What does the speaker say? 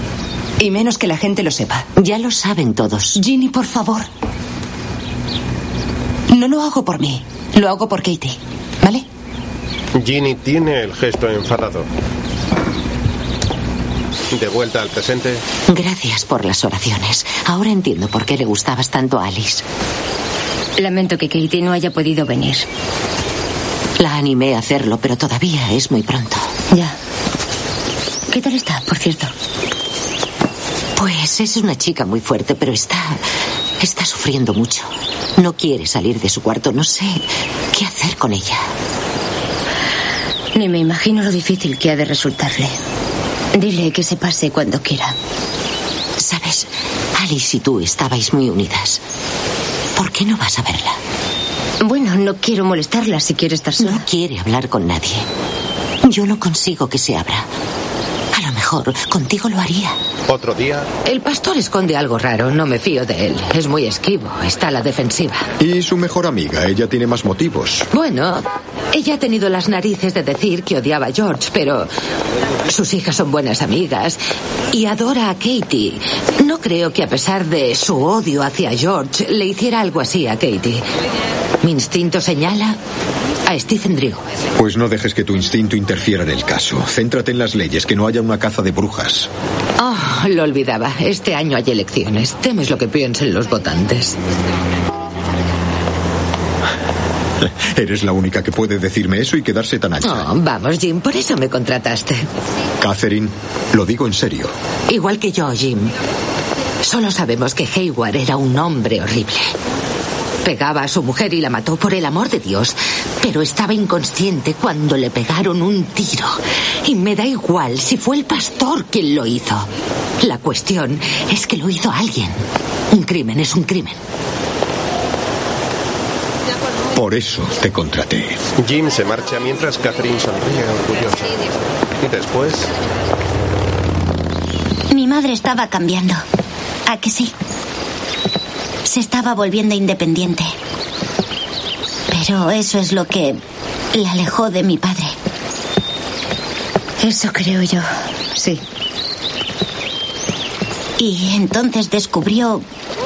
Y menos que la gente lo sepa. Ya lo saben todos. Ginny, por favor. No lo hago por mí, lo hago por Katie. ¿Vale? Ginny tiene el gesto enfadado. De vuelta al presente, Gracias por las oraciones. Ahora entiendo por qué le gustabas tanto a Alice. Eh, Lamento que Katie no haya podido venir. La animé a hacerlo, pero todavía es muy pronto. Ya. ¿Qué tal está, por cierto? Pues es una chica muy fuerte, pero está. está sufriendo mucho. No quiere salir de su cuarto. No sé qué hacer con ella. Ni me imagino lo difícil que ha de resultarle. Dile que se pase cuando quiera. ¿Sabes? Alice y tú estabais muy unidas. ¿Por qué no vas a verla? Bueno, no quiero molestarla si quiere estar sola. No quiere hablar con nadie. Yo no consigo que se abra. A lo mejor contigo lo haría. Otro día, El pastor esconde algo raro, no me fío de él. Es muy esquivo, está a la defensiva. Y su mejor amiga, ella tiene más motivos. Bueno, ella ha tenido las narices de decir que odiaba a George, pero sus hijas son buenas amigas y adora a Katie. No creo que a pesar de su odio hacia George le hiciera algo así a Katie. Mi instinto señala a Stephen Drew. Pues no dejes que tu instinto interfiera en el caso. Céntrate en las leyes, que no haya una caza de brujas. Oh, lo olvidaba. Este año hay elecciones. Temes lo que piensen los votantes. Eres la única que puede decirme eso y quedarse tan ancha. Oh, vamos, Jim, por eso me contrataste. Catherine, lo digo en serio. Igual que yo, Jim. Solo sabemos que Hayward era un hombre horrible. Pegaba a su mujer y la mató por el amor de Dios, pero estaba inconsciente cuando le pegaron un tiro. Y me da igual si fue el pastor quien lo hizo. La cuestión es que lo hizo alguien. Un crimen es un crimen. Por eso te contraté. Jim se marcha mientras Catherine sonríe orgullosa. Después, Mi madre estaba cambiando. ¿A que sí? Se estaba volviendo independiente. Pero eso es lo que la alejó de mi padre. Eso creo yo, sí. Y entonces descubrió